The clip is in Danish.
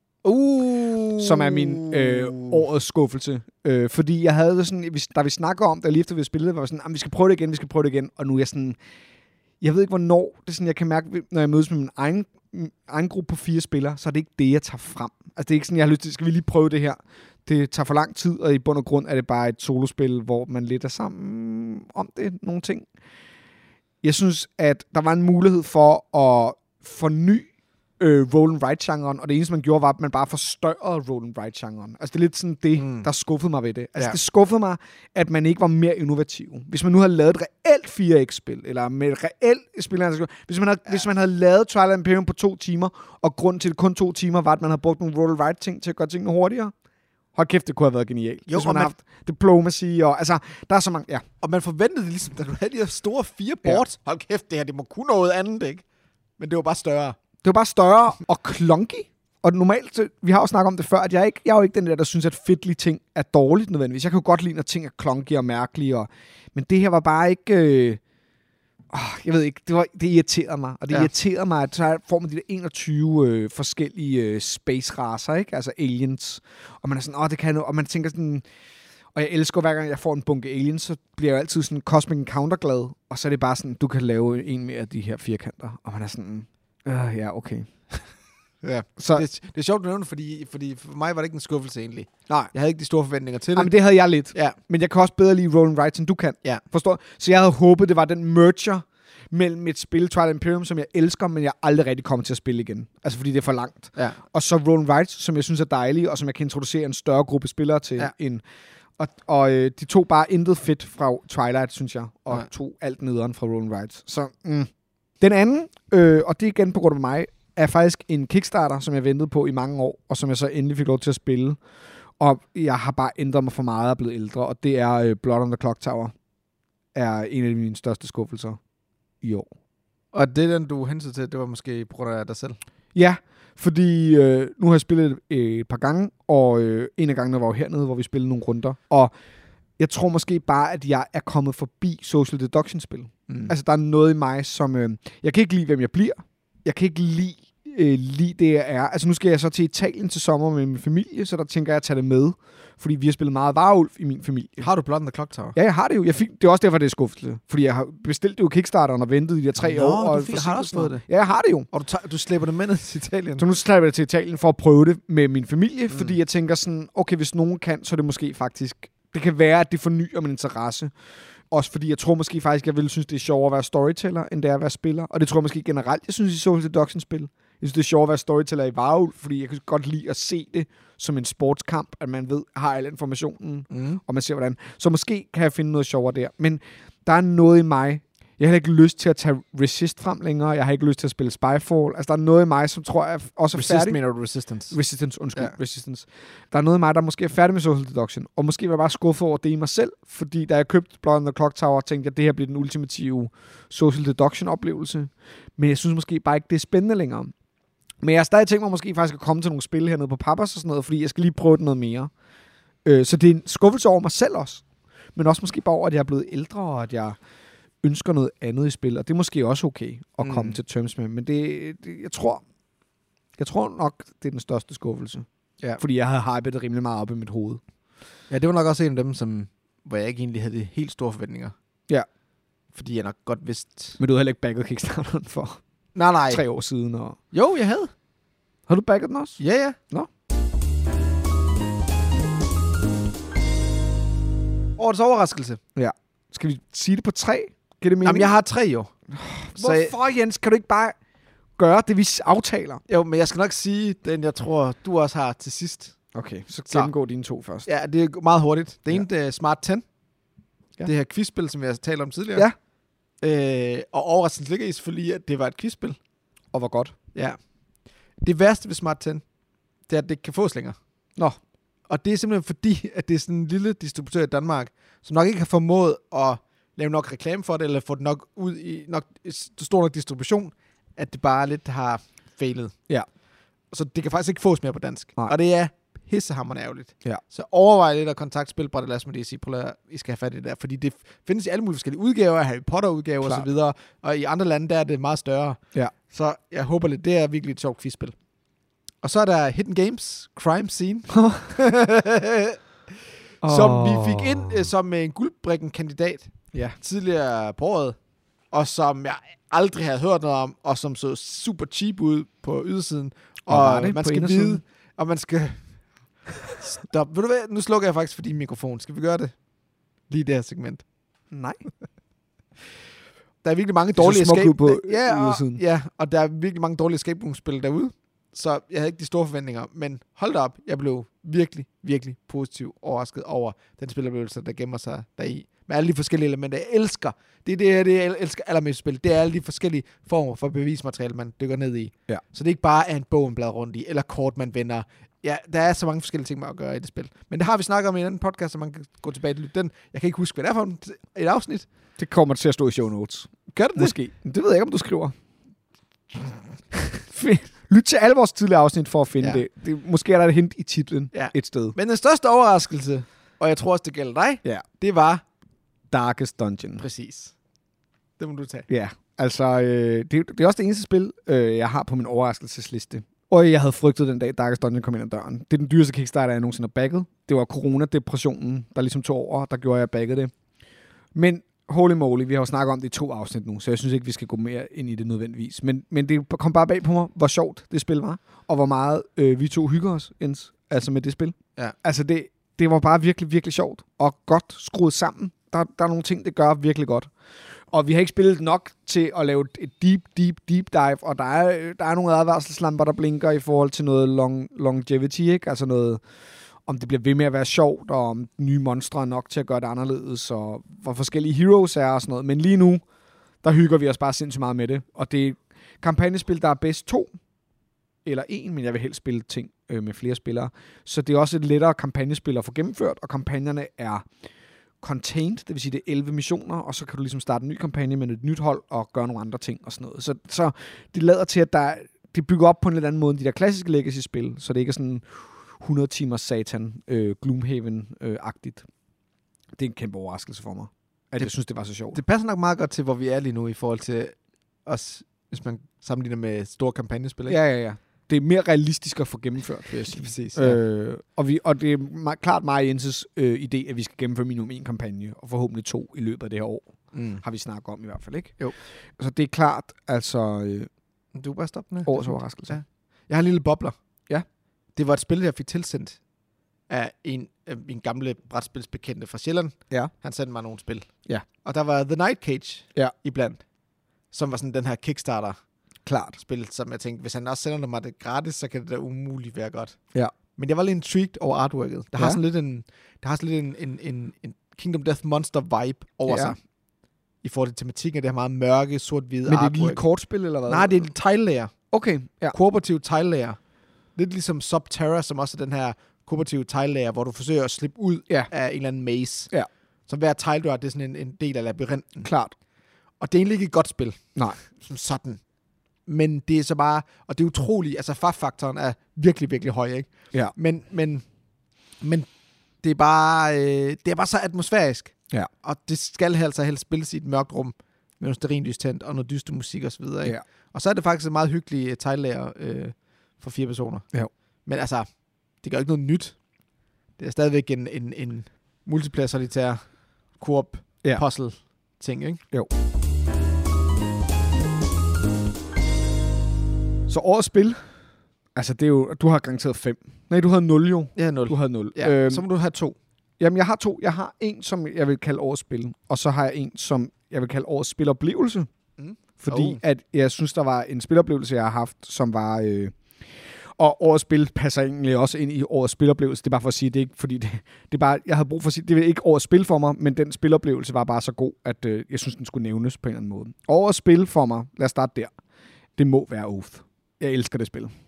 Uh. som er min øh, Mm. årets skuffelse. Øh, fordi jeg havde det sådan, vi- da vi snakker om det, og lige efter vi spillede, var jeg sådan, "Jamen, vi skal prøve det igen, vi skal prøve det igen. Og nu er jeg sådan, jeg ved ikke hvornår, det er sådan, jeg kan mærke, når jeg mødes med min egen, min egen gruppe på fire spillere, så er det ikke det, jeg tager frem. Altså det er ikke sådan, jeg har lyst til, skal vi lige prøve det her. Det tager for lang tid, og i bund og grund er det bare et solospil, hvor man lidt er sammen om det, nogle ting. Jeg synes, at der var en mulighed for at forny øh, roll and write genren og det eneste, man gjorde, var, at man bare forstørrede roll and write genren Altså, det er lidt sådan det, mm. Mm. der skuffede mig ved det. Altså, ja. Ja. det skuffede mig, at man ikke var mere innovativ. Hvis man nu havde lavet et reelt 4X-spil, eller med et reelt spil, hvis man, havde, ja. hvis man havde lavet Twilight Imperium på to timer, og grund til kun to timer var, at man havde brugt nogle roll and write ting til at gøre tingene hurtigere, hold kæft, det kunne have været genialt. Jo, hvis man, og man havde haft diplomacy, og altså, der er så mange... Ja. Og man forventede det ligesom, da du havde de her store fire Ja. boards. Hold kæft, det her, det må kunne noget andet, ikke? Men det var bare større. Det var bare større og klonky. Og normalt, så- vi har jo snakket om det før, at jeg, er ikke, jeg er jo ikke den der, der synes, at fedtlige ting er dårligt nødvendigvis. Jeg kan jo godt lide, når ting er klonky og mærkelige. Og, men det her var bare ikke... Øh, åh, jeg ved ikke, det, var, det irriterede mig. Og det ja. Ja. irriterede mig, at så får man de der 21 øh, forskellige øh, space-raser, ikke? Altså aliens. Og man er sådan, åh, det kan jeg nu. Og man tænker sådan... Og jeg elsker, hver gang jeg får en bunke aliens, så bliver jeg jo altid sådan cosmic encounter glad. Og så er det bare sådan, du kan lave en mere af de her firkanter. Og man er sådan, øh, ja, okay. Ja. Så, det, Det, det er sjovt, du nævner, fordi, fordi for mig var det ikke en skuffelse egentlig. nej. Jeg havde ikke de store forventninger til det. Jamen, det havde jeg lidt. Ja. Men jeg kan også bedre lide Roll and Write, end du kan. Ja. Forstår? Så jeg havde håbet, det var den merger mellem et spil, Twilight Imperium, som jeg elsker, men jeg aldrig rigtig kommer til at spille igen. Altså, fordi det er for langt. Ja. Og så Roll and Write, som jeg synes er dejlig, og som jeg kan introducere en større gruppe spillere til. Ja. En, og og øh, de tog bare intet fedt fra Twilight, synes jeg, og Nej. tog alt nederen fra Roll and Write. Så mm. den anden, øh, og det er igen på grund af mig, er faktisk en Kickstarter, som jeg ventede på i mange år, og som jeg så endelig fik lov til at spille. Og jeg har bare ændret mig for meget og er blevet ældre, og det er øh, Blood on the Clock Tower er en af mine største skuffelser i år. Og det, den du hensede til, det var måske på grund af dig selv. Ja, fordi øh, nu har jeg spillet øh, et par gange, og øh, en af gangene var jo hernede, hvor vi spillede nogle runder. Og jeg tror måske bare, at jeg er kommet forbi social deduction-spil. Mm. Altså, der er noget i mig, som... Øh, jeg kan ikke lide, hvem jeg bliver. Jeg kan ikke lide, øh, lide det, jeg er. Altså, nu skal jeg så til Italien til sommer med min familie, så der tænker jeg at tage det med. Fordi vi har spillet meget varulv i min familie. Har du Blood on the Clock Tower? Ja, jeg har det jo. Jeg fik, det er også derfor, det er skuffelse. Fordi jeg har bestilt det jo Kickstarteren og ventet i de der tre Nå, år. du og fik- har du også fået det? Ja, jeg har det jo. Og du, tager, du slæber det med ned til Italien? Så nu tager jeg det til Italien for at prøve det med min familie, mm. Mm. fordi jeg tænker sådan, okay, hvis nogen kan, så er det måske faktisk... Det kan være, at det fornyer min interesse. Også fordi jeg tror måske faktisk, jeg ville synes, det er sjovere at være storyteller, end det er at være spiller. Og det tror jeg måske generelt, jeg synes i Social Deduction-spil. Jeg synes, det er sjovere at være storyteller i Varulv, fordi jeg kan godt lide at se det som en sportskamp, at man ved, har al informationen, Mm. og man ser hvordan. Så måske kan jeg finde noget sjovere der. Men der er noget i mig. Jeg har heller ikke lyst til at tage Resist frem længere. Jeg har ikke lyst til at spille Spyfall. Altså, der er noget i mig, som tror jeg også er Resist, færdig. mener du Resistance? Resistance, undskyld. Ja. Ja. Resistance. Der er noget i mig, der måske er færdig med Social Deduction, og måske var jeg bare skuffet over det i mig selv, fordi da jeg købte Blood on the Clock Tower, tænkte jeg, at det her bliver den ultimative Social Deduction-oplevelse. Men jeg synes måske bare ikke, det er spændende længere. Men jeg har stadig tænkt mig måske faktisk at komme til nogle spil hernede på Pappers og sådan noget, fordi jeg skal lige prøve det noget mere. Øh, så det er en skuffelse over mig selv også. Men også måske bare over, at jeg er blevet ældre, og at jeg ønsker noget andet i spil, og det er måske også okay at komme mm. Mm. til terms med. Men det, det, jeg tror, jeg tror nok, det er den største skuffelse. Ja. Fordi jeg havde hypet det rimelig meget op i mit hoved. Ja, det var nok også en af dem, som, hvor jeg ikke egentlig havde de helt store forventninger. Ja. Fordi jeg nok godt vidste... Men du havde heller ikke backet Kickstarteren for Nej, nej. Ej. tre år siden. Og... Jo, jeg havde. Har du backet den også? Ja, ja. Nå. Årets overraskelse. Skal vi sige det på tre? Giver det mening? Jamen, jeg har tre jo. så jeg- Hvorfor, Jens, kan du ikke bare gøre det, vi s- aftaler? Jo, men jeg skal nok sige den, jeg tror, du også har til sidst. Okay, så Så- gennemgå dine to først. Ja, det er meget hurtigt. Det Ja. ene, det er Smart 10. Ja. Ja. Det her quizspil, som vi har talt om tidligere. Ja. Øh, og overraskelsen ligger i selvfølgelig, i, at det var et quizspil. Og hvor godt. Ja. Det værste ved Smart 10, det er, at det ikke kan fås længere. Nå. Og det er simpelthen fordi, at det er sådan en lille distributør i Danmark, som nok ikke har formået at lave nok reklame for det, eller få det nok ud i nok stor nok distribution, at det bare lidt har failet. Ja. Så det kan faktisk ikke fås mere på dansk. Nej. Og det er pissehammerende ærgerligt. Ja. Så overvej lidt at kontakte Spilbræt og Lasmodi og sige, prøv at- I skal have fat i det der. Fordi det findes i alle mulige forskellige udgaver, Harry Potter-udgaver Klart. osv., videre, og i andre lande, der er det meget større. Ja. Så jeg håber lidt, det er virkelig et sjovt quizspil. Og så er der Hidden Games, Crime Scene, som vi fik ind øh, som en guldbrikken-kandidat Ja. tidligere på året, og som jeg aldrig havde hørt noget om, og som så super cheap ud på ydersiden. Og Og, var det på man skal indersiden? vide, og man skal... Stop. Ved du hvad? Nu slukker jeg faktisk for din mikrofon. Skal vi gøre det? Lige i det her segment. Nej. Der er virkelig mange så dårlige smukt escape ud på ja, og, ydersiden. ja, og der er virkelig mange dårlige escape room-spil derude. Så jeg havde ikke de store forventninger, men hold da op, jeg blev virkelig, virkelig positiv overrasket over den spiloplevelse, der gemmer sig deri. Med alle de forskellige elementer. Jeg elsker, det er det, jeg- det jeg elsker allermest i spil, det er alle de forskellige former for bevismateriale, man dykker ned i. Ja. Så det ikke bare er en bog, man bladrer rundt i, eller kort, man vender. Ja, der er så mange forskellige ting, man kan gøre i det spil. Men det har vi snakket om i en anden podcast, så man kan gå tilbage og lytte den. Jeg kan ikke huske, hvad det er for en- et afsnit. Det kommer til at stå i show notes. Gør det det? Måske. Det ved jeg ikke, om du skriver. Lyt til alle vores tidligere afsnit for at finde Ja. ja. det. det. Måske er der et hint i titlen Ja. ja. et sted. Men den største overraskelse, og jeg tror også, det gælder dig, Ja. det var Darkest Dungeon. præcis. Det må du tage. Ja, altså øh, det, det er også det eneste spil, øh, jeg har på min overraskelsesliste. Og jeg havde frygtet den dag, Darkest Dungeon kom ind ad døren. Det er den dyreste Kickstarter, jeg nogensinde har bagget. Det var coronadepressionen, der ligesom tog over, der gjorde, at jeg baggede det. Men holy moly, vi har jo snakket om det i to afsnit nu, så jeg synes ikke, vi skal gå mere ind i det nødvendigvis. Men, men det kom bare bag på mig, hvor sjovt det spil var, og hvor meget øh, vi to hygger os, ens, altså med det spil. Ja. Altså det, det var bare virkelig, virkelig sjovt, og godt skruet sammen. Der, der er nogle ting, det gør virkelig godt. Og vi har ikke spillet nok til at lave et deep, deep, deep dive, og der er, øh, der er nogle advarselslamper, der blinker i forhold til noget long, longevity, ikke? Altså noget, om det bliver ved med at være sjovt, og om nye monstre er nok til at gøre det anderledes, og hvor forskellige heroes er og sådan noget. Men lige nu, der hygger vi os bare sindssygt meget med det. Og det er et kampagnespil, der er bedst to eller en, men jeg vil helst spille ting øh, med flere spillere. Så det er også et lettere kampagnespil at få gennemført, og kampagnerne er contained, det vil sige, det er 11 missioner, og så kan du ligesom starte en ny kampagne med et nyt hold og gøre nogle andre ting og sådan noget. Så, så det lader til, at der, er- det bygger op på en lidt anden måde end de der klassiske Legacy-spil, så det ikke er sådan 100 timers satan, øh, Gloomhaven-agtigt. Det er en kæmpe overraskelse for mig, at Det- jeg synes, det var så sjovt. Det passer nok meget godt til, hvor vi er lige nu i forhold til os, hvis man sammenligner med store kampagnespil. Ikke? Ja, ja, ja. Det er mere realistisk at få gennemført, vil jeg Lige sige. præcis. Ja. Øh, og, vi, og det er meget, klart mig Jenses øh, idé, at vi skal gennemføre minimum en kampagne, og forhåbentlig to i løbet af det her år, Mm. har vi snakket om i hvert fald, ikke? Jo. Så det er klart, altså, øh, Du kan bare stoppe med. årets overraskelse. Ja. Jeg har en lille bobler. Ja. Det var et spil, jeg fik tilsendt af en af mine gamle brætspilsbekendte fra Sjælland. Ja. Han sendte mig nogle spil. Ja. Og der var The Night Cage Ja. iblandt, som var sådan den her Kickstarter Klart. spil, som jeg tænkte, hvis han også sender mig det gratis, så kan det da umuligt være godt. Ja. Men jeg var lidt intrigued over artworket. Der ja. har Ja. sådan lidt en, der har sådan lidt en, en, en, en Kingdom Death Monster vibe over Ja. ja. sig. I forhold til tematikken af det her meget mørke, sort-hvide Men det er et artwork. lille kortspil, eller hvad? Nej, det er Mm. en teglager. Okay, ja. Kooperativ teglager. Lidt ligesom Subterra, som også er den her kooperative teglager, hvor du forsøger at slippe ud Ja. af en eller anden maze. Ja. Så hver tegl, du har, det er sådan en, en del af labyrinten. Klart. Og det er egentlig ikke et godt spil. Nej. Som sådan. Men det er så bare... Og det er utroligt. Altså, farfaktoren er virkelig, virkelig høj, ikke? Ja. Men, men, men det er bare... Øh, det er bare så atmosfærisk. Ja. Og det skal altså helst spilles i et mørkt rum med noget sterinlys tændt og noget dyster musik og så videre, ikke? Ja. Og så er det faktisk en meget hyggelig tegllærer øh, for fire personer. Jo. Men altså, det gør ikke noget nyt. Det er stadigvæk en, en, en multiplayer solitær koop Ja. puzzle ting, ikke? Så årets spil, altså det er jo, du har garanteret fem. Nej, du havde nul jo. Ja, nul. Du havde nul. Ja, øhm, så må du have to. Jamen, jeg har to. Jeg har en, som jeg vil kalde årets spil, og så har jeg en, som jeg vil kalde årets spiloplevelse. Mm. Mm. Fordi Oh. oh. at jeg synes, der var en spiloplevelse, jeg har haft, som var... Øh, og årets spil passer egentlig også ind i årets spiloplevelse. Det er bare for at sige, det er ikke fordi... Det, det er bare, jeg havde brug for at sige, det er ikke årets spil for mig, men den spiloplevelse var bare så god, at øh, jeg synes, den skulle nævnes på en eller anden måde. Årets spil for mig, lad os starte der. Det må være Oath. Jeg elsker det spil.